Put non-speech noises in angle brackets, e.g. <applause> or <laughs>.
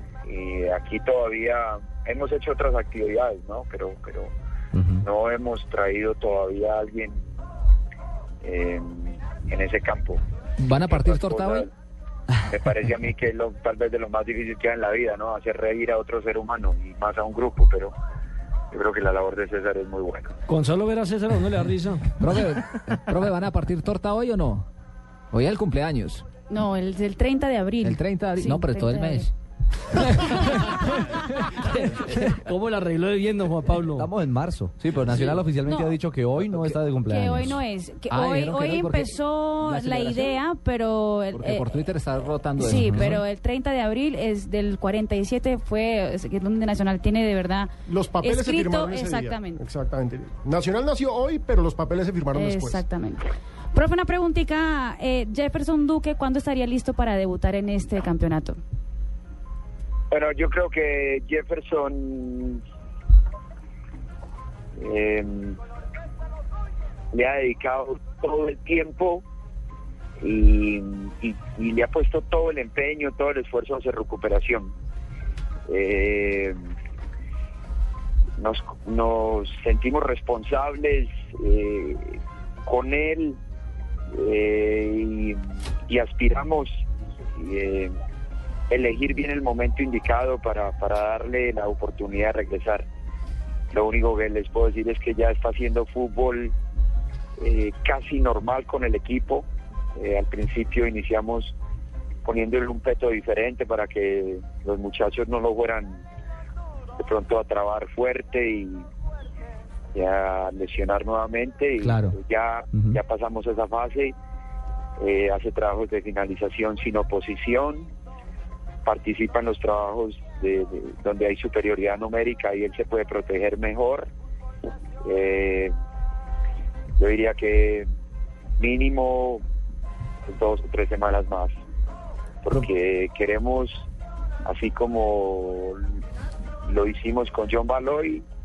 y aquí todavía hemos hecho otras actividades, ¿no? Pero, pero no hemos traído todavía a alguien eh, en ese campo. ¿Van a partir Esas torta cosas hoy? Me parece a mí que es lo, tal vez de lo más difícil que hay en la vida, ¿no? Hacer reír a otro ser humano y más a un grupo, pero yo creo que la labor de César es muy buena. Con solo ver a César, ¿a uno le da risa? Profe, <laughs> profe, ¿van a partir torta hoy o no? Hoy es el cumpleaños. No, el del 30 de abril. El 30 de abril. no, pero todo el 30 de mes. ¿Cómo la arregló de bien, don Juan Pablo? Estamos en marzo. Sí, pero Nacional Sí. oficialmente No. ha dicho que hoy no está de cumpleaños. Que hoy no es. Que Ah, hoy dijeron que hoy no, porque empezó la la, celebración- idea, pero. el- Porque eh, por Twitter está rotando eso. pues Sí, pero el 30 de abril es del 47 fue es que es donde Nacional tiene de verdad Los papeles escrito se firmaron ese día. exactamente. Exactamente. Nacional nació hoy, pero los papeles se firmaron después. Exactamente. Profe, una preguntita, eh, Jefferson Duque, ¿cuándo estaría listo para debutar en este campeonato? Bueno, yo creo que Jefferson eh, le ha dedicado todo el tiempo y, y- y le ha puesto todo el empeño, todo el esfuerzo hacia recuperación. Eh, nos, nos sentimos responsables eh, con él eh, y, y aspiramos eh, elegir bien el momento indicado para, para darle la oportunidad de regresar. Lo único que les puedo decir es que ya está haciendo fútbol eh, casi normal con el equipo. Eh, al principio iniciamos poniéndole un peto diferente para que los muchachos no lo fueran de pronto a trabar fuerte y, y a lesionar nuevamente. Y pues Claro. ya, ya pasamos esa fase. Eh, hace trabajos de finalización sin oposición participa en los trabajos de, de- donde hay superioridad numérica y él se puede proteger mejor. Eh, yo diría que mínimo dos o tres semanas más, porque queremos, así como lo hicimos con John Baloy,